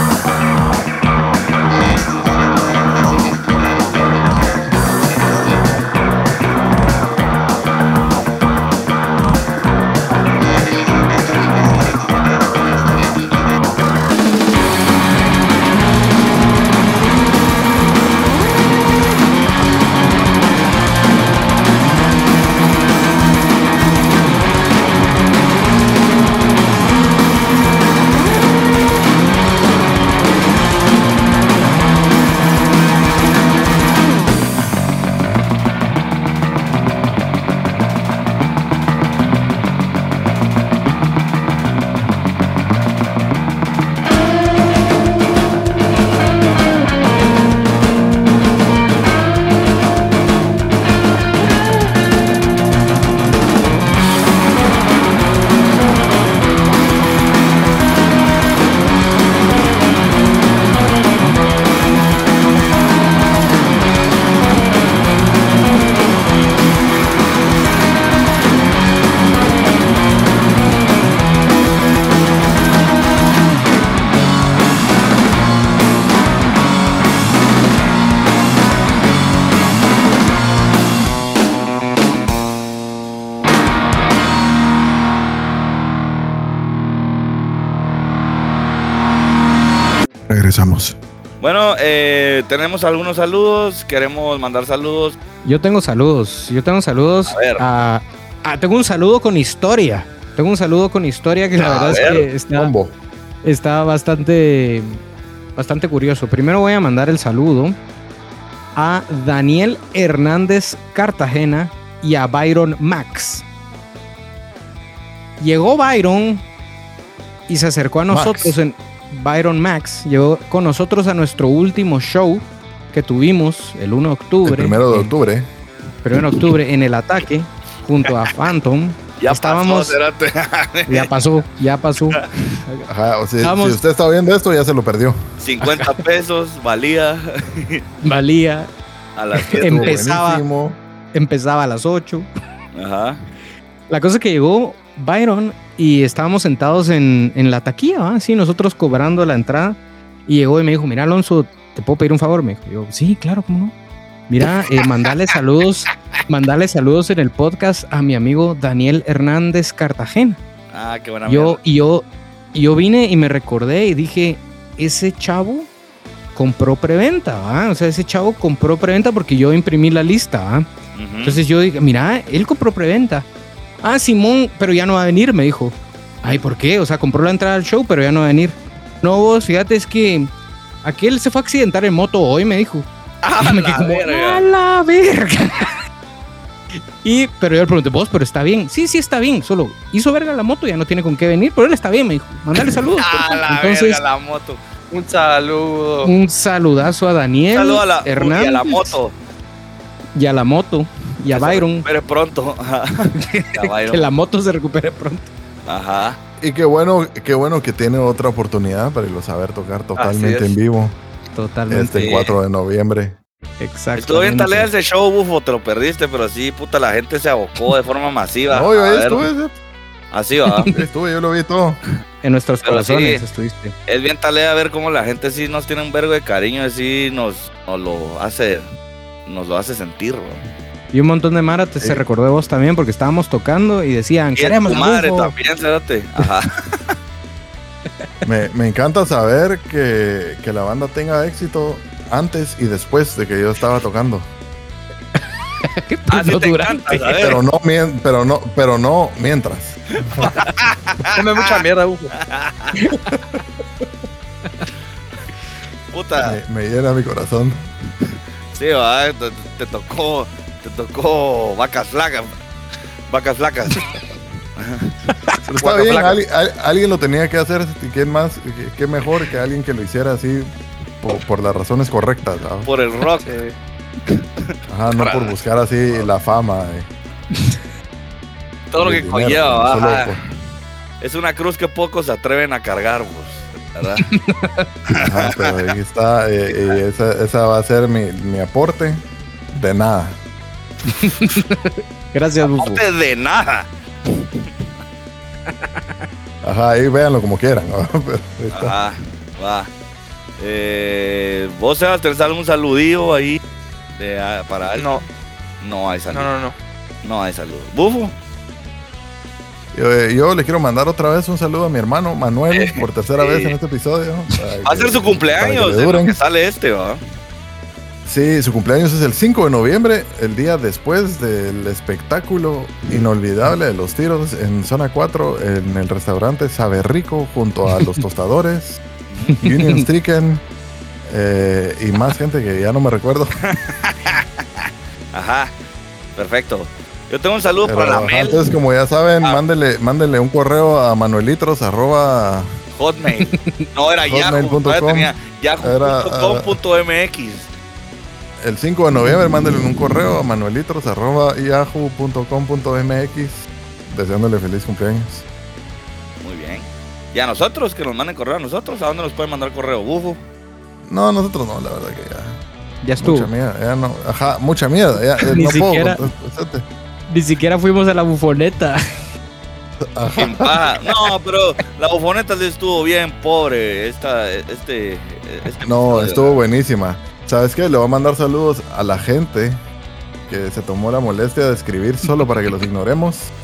Regresamos. Bueno, eh, tenemos algunos saludos. Queremos mandar saludos. Yo tengo saludos. Yo tengo saludos. A ver. a- a- tengo un saludo con historia. Tengo un saludo con historia que la A verdad es que está, bastante, bastante curioso. Primero voy a mandar el saludo a Daniel Hernández Cartagena y a Byron Max. Llegó Byron y se acercó a Max. nosotros en Byron Max. Llegó con nosotros a nuestro último show que tuvimos el 1 de octubre. El primero de en- octubre. primero de octubre en el ataque junto a Phantom. Ya Estábamos- pasó. Ya pasó, ya pasó. Ajá, si usted está viendo esto, ya se lo perdió. 50 pesos valía Valía, a las Em-. Empezaba. Buenísimo. empezaba a las 8. Ajá. La cosa es que llegó Byron y estábamos sentados en, en la taquilla, ¿va? Sí, nosotros cobrando la entrada. Y llegó y me dijo, mira Alonso, ¿te puedo pedir un favor? Me dijo, yo, sí, claro, ¿cómo no? Mira, eh, mandale saludos, mandale saludos en el podcast a mi amigo Daniel Hernández Cartagena. Ah, qué buena Yo, y yo, yo vine y me recordé y dije, ese chavo compró preventa, ¿va? O sea, ese chavo compró preventa porque yo imprimí la lista, ¿va? Entonces yo dije, mira, él compró preventa. Ah, Simón, pero ya no va a venir, me dijo. Ay, ¿por qué? O sea, compró la entrada al show, pero ya no va a venir. No, vos, fíjate, es que aquel se fue a accidentar en moto hoy, me dijo. ¡Ah, me la como, verga! ¡A la verga! Y, pero yo le pregunté, vos, pero está bien. Sí, sí, está bien. Solo hizo verga la moto, ya no tiene con qué venir, pero él está bien, me dijo. Mándale saludos. ¡Ah, porfa". la Entonces, verga, la moto! Un saludo. un saludazo a Daniel Saludo a la, y a la moto. y a la moto y a Que se Byron. recupere pronto. Que la moto se recupere pronto. Ajá. Y qué bueno, qué bueno que tiene otra oportunidad para irlo saber tocar totalmente en vivo Totalmente. este Sí. 4 de noviembre. Exacto. Estuvo bien talea ese show, bufo, te lo perdiste, pero sí, puta, la gente se abocó de forma masiva. No, yo ahí estuve, sí. Así va. Estuve, yo lo vi todo. En nuestros Pero corazones sí. estuviste. es bien talea ver cómo la gente sí nos tiene un vergo de cariño, así nos, nos lo hace, nos lo hace sentir, bro. Y un montón de Mara te- Sí. se recordó de vos también porque estábamos tocando y decían, Y queremos madre Bufo". también, cérate. Ajá. Me, me encanta saber que, que la banda tenga éxito antes y después de que yo estaba tocando. Ah. Pero no, pero no, pero no mientras. Come mucha mierda, Ufo. Puta, Me, me llena mi corazón. sí, va, te, te tocó, te tocó vacas flacas, vacas flacas. Pero está bien, al- alguien lo tenía que hacer. ¿y ¿Quién más? ¿Qué, qué mejor que alguien que lo hiciera así por, por las razones correctas? Por el rock. Ajá, no por buscar así la fama. eh, Todo lo que conlleva, Ajá. por- Es una cruz que pocos se atreven a cargar, pues. ¿Verdad? Ajá, pero ahí está. eh, y esa, esa va a ser mi, mi aporte. De nada. Gracias, Bufo. Aparte de nada. Ajá, ahí véanlo como quieran. ¿no? Ajá, va. Eh, vos, Sebas, tenés algún saludillo ahí de, ah, para alguien? No, No hay saludo. no, No, no, no. hay saludo. Bufo. Yo, eh, yo le quiero mandar otra vez un saludo a mi hermano Manuel por tercera Sí. vez en este episodio. Va a ser su cumpleaños, que que sale este, va. Sí, su cumpleaños es el 5 de noviembre, el día después del espectáculo inolvidable de los tiros en zona 4, en el restaurante Sabe Rico, junto a los tostadores, Union Stricken eh, y más gente que ya no me recuerdo. Ajá, perfecto. Yo tengo un saludo Pero, para la Mel, entonces, como ya saben, Ah. mándele, mándele un correo a manuelitros arroba Hotmail. No, era Yahoo. Tenía Era, Yahoo.com.mx. el 5 de noviembre, mándele un correo a manuelitros arroba yahoo.com.mx deseándole feliz cumpleaños. Muy bien. Y a nosotros, que nos manden correo a nosotros, ¿a dónde nos pueden mandar correo? Bufo. No, nosotros no, la verdad que ya. Ya estuvo. Mucha mierda, ya no. Ajá, mucha mierda. Ya, eh, Ni no siquiera- puedo. Ni siquiera fuimos a la bufoneta. Paja. No, pero la bufoneta sí estuvo bien pobre. Esta, este, este No, estuvo buenísima. ¿Sabes qué? Le voy a mandar saludos a la gente que se tomó la molestia de escribir solo para que los ignoremos.